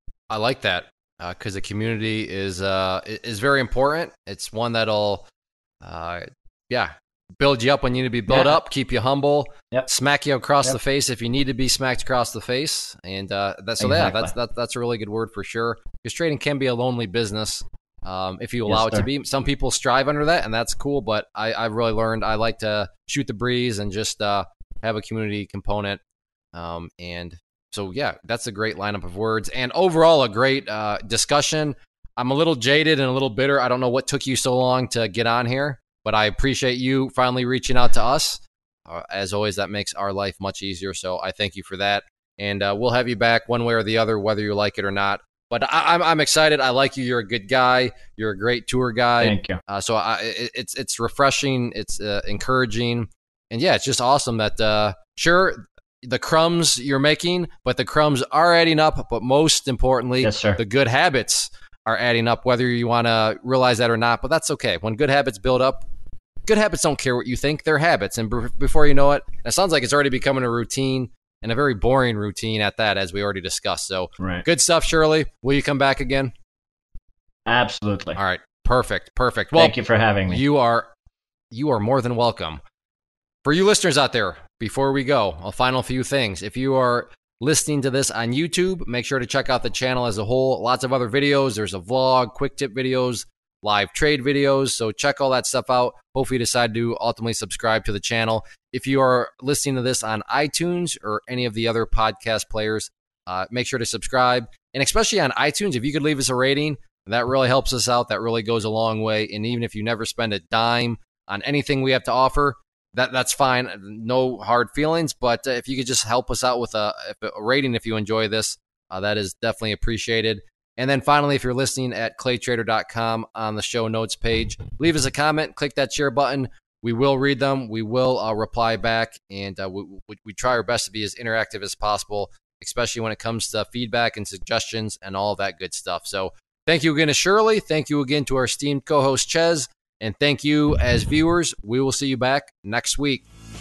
I like that because the community is uh, is very important. It's one that'll, uh, yeah, build you up when you need to be built Yeah. up, keep you humble, Yep. smack you across Yep. the face if you need to be smacked across the face, and uh, that's so yeah, that's that, that's a really good word for sure. Because trading can be a lonely business. Um, if you Yes, allow it to be, some people strive under that, and that's cool. But I, I've really learned I like to shoot the breeze and just uh, have a community component. Um, and so, yeah, that's a great lineup of words, and overall a great uh, discussion. I'm a little jaded and a little bitter. I don't know what took you so long to get on here, but I appreciate you finally reaching out to us. Uh, as always, that makes our life much easier. So I thank you for that, and uh, we'll have you back one way or the other, whether you like it or not. But I, I'm, I'm excited. I like you. You're a good guy. You're a great tour guide. Thank you. Uh, so I, it, it's it's refreshing. It's uh, encouraging, and yeah, it's just awesome that uh, sure the crumbs you're making, but the crumbs are adding up. But most importantly, Yes, the good habits are adding up, whether you want to realize that or not. But that's okay. When good habits build up, good habits don't care what you think; they're habits, and b- before you know it, it sounds like it's already becoming a routine and a very boring routine at that, as we already discussed. So Right. good stuff, Shirley. Will you come back again? Absolutely. All right, perfect, perfect. Well, Thank you for having me. you are you are more than welcome. For you listeners out there, before we go, a final few things. If you are listening to this on YouTube, make sure to check out the channel as a whole. Lots of other videos. There's a vlog, quick tip videos, live trade videos. So check all that stuff out. Hopefully, you decide to ultimately subscribe to the channel. If you are listening to this on iTunes or any of the other podcast players, uh, make sure to subscribe. And especially on iTunes, if you could leave us a rating, that really helps us out. That really goes a long way. And even if you never spend a dime on anything we have to offer, that that's fine. No hard feelings. But uh, if you could just help us out with a, a rating if you enjoy this, uh, that is definitely appreciated. And then finally, if you're listening at claytrader.com on the show notes page, leave us a comment, click that share button. We will read them. We will uh, reply back, and uh, we, we, we try our best to be as interactive as possible, especially when it comes to feedback and suggestions and all that good stuff. So thank you again to Shirley. Thank you again to our esteemed co host, Ches. And thank you as viewers. We will see you back next week.